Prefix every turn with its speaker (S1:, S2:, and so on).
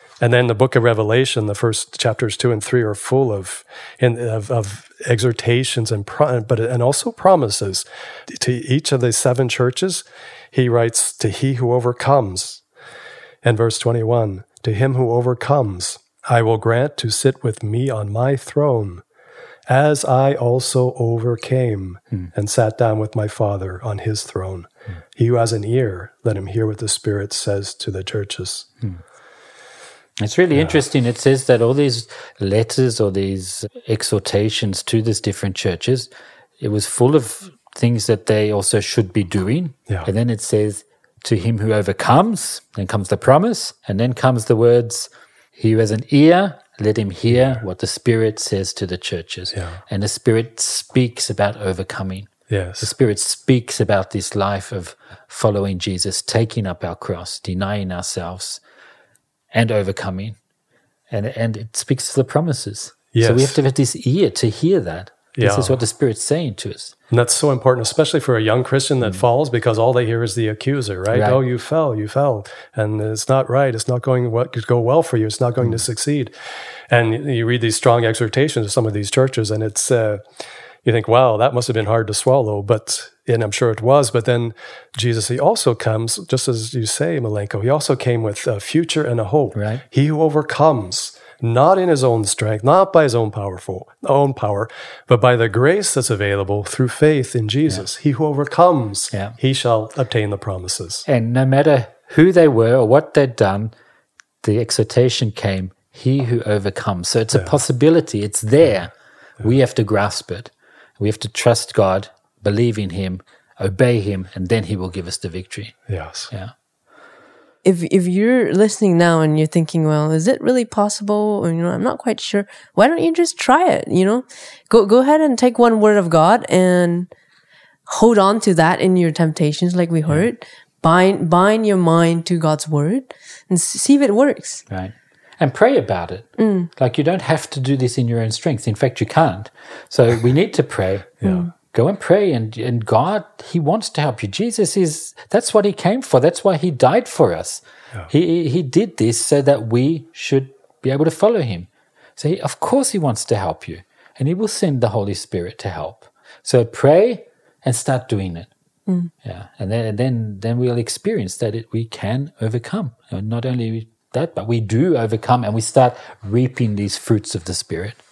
S1: And then the book of Revelation, the first chapters two and three are full of, in, of, of exhortations and pro, but and also promises to each of the seven churches. He writes to he who overcomes, and verse twenty one To him who overcomes, I will grant to sit with me on my throne, as I also overcame hmm. and sat down with my Father on his throne. Hmm. He who has an ear, let him hear what the Spirit says to the churches. Hmm.
S2: It's really interesting. It says that all these letters or these exhortations to these different churches, it was full of things that they also should be doing.
S1: Yeah.
S2: And then it says, to him who overcomes, then comes the promise, and then comes the words, he who has an ear, let him hear what the Spirit says to the churches.
S1: Yeah.
S2: And the Spirit speaks about overcoming.
S1: Yes.
S2: The Spirit speaks about this life of following Jesus, taking up our cross, denying ourselves, and overcoming. And, and it speaks to the promises. So we have to have this ear to hear that. This
S1: Yeah.
S2: is what the Spirit's saying to us.
S1: And that's so important, especially for a young Christian that falls, because all they hear is the accuser, right?
S2: Right.
S1: Oh, you fell, you fell, and it's not right. It's not going what could go well for you. It's not going to succeed. And you read these strong exhortations of some of these churches, and it's uh, you think, wow, that must have been hard to swallow. But and I'm sure it was. But then Jesus, he also comes, just as you say, Milenko. He also came with a future and a hope.
S2: Right.
S1: He who overcomes, not in his own strength, not by his own powerful own power, but by the grace that's available through faith in Jesus. He who overcomes,
S2: Yeah.
S1: he shall obtain the promises.
S2: And no matter who they were or what they'd done, the exhortation came, he who overcomes. So it's a possibility, it's there. We have to grasp it. We have to trust God, believe in Him, obey Him, and then He will give us the victory.
S1: Yes.
S2: Yeah.
S3: If if you're listening now and you're thinking, well, is it really possible? Or you know, I'm not quite sure. Why don't you just try it? You know, go go ahead and take one word of God and hold on to that in your temptations, like we heard. Bind bind your mind to God's word and see if it works.
S2: Right. And pray about it. Mm. Like you don't have to do this in your own strength. In fact, you can't. So we need to pray.
S1: Yeah. Mm.
S2: Go and pray, and, and God, He wants to help you. Jesus is, that's what He came for. That's why He died for us. He, he did this so that we should be able to follow Him. So, he, of course, He wants to help you, and He will send the Holy Spirit to help. So, pray and start doing it. Mm. Yeah, and then then then we'll experience that it, we can overcome. And not only that, but we do overcome, and we start reaping these fruits of the Spirit.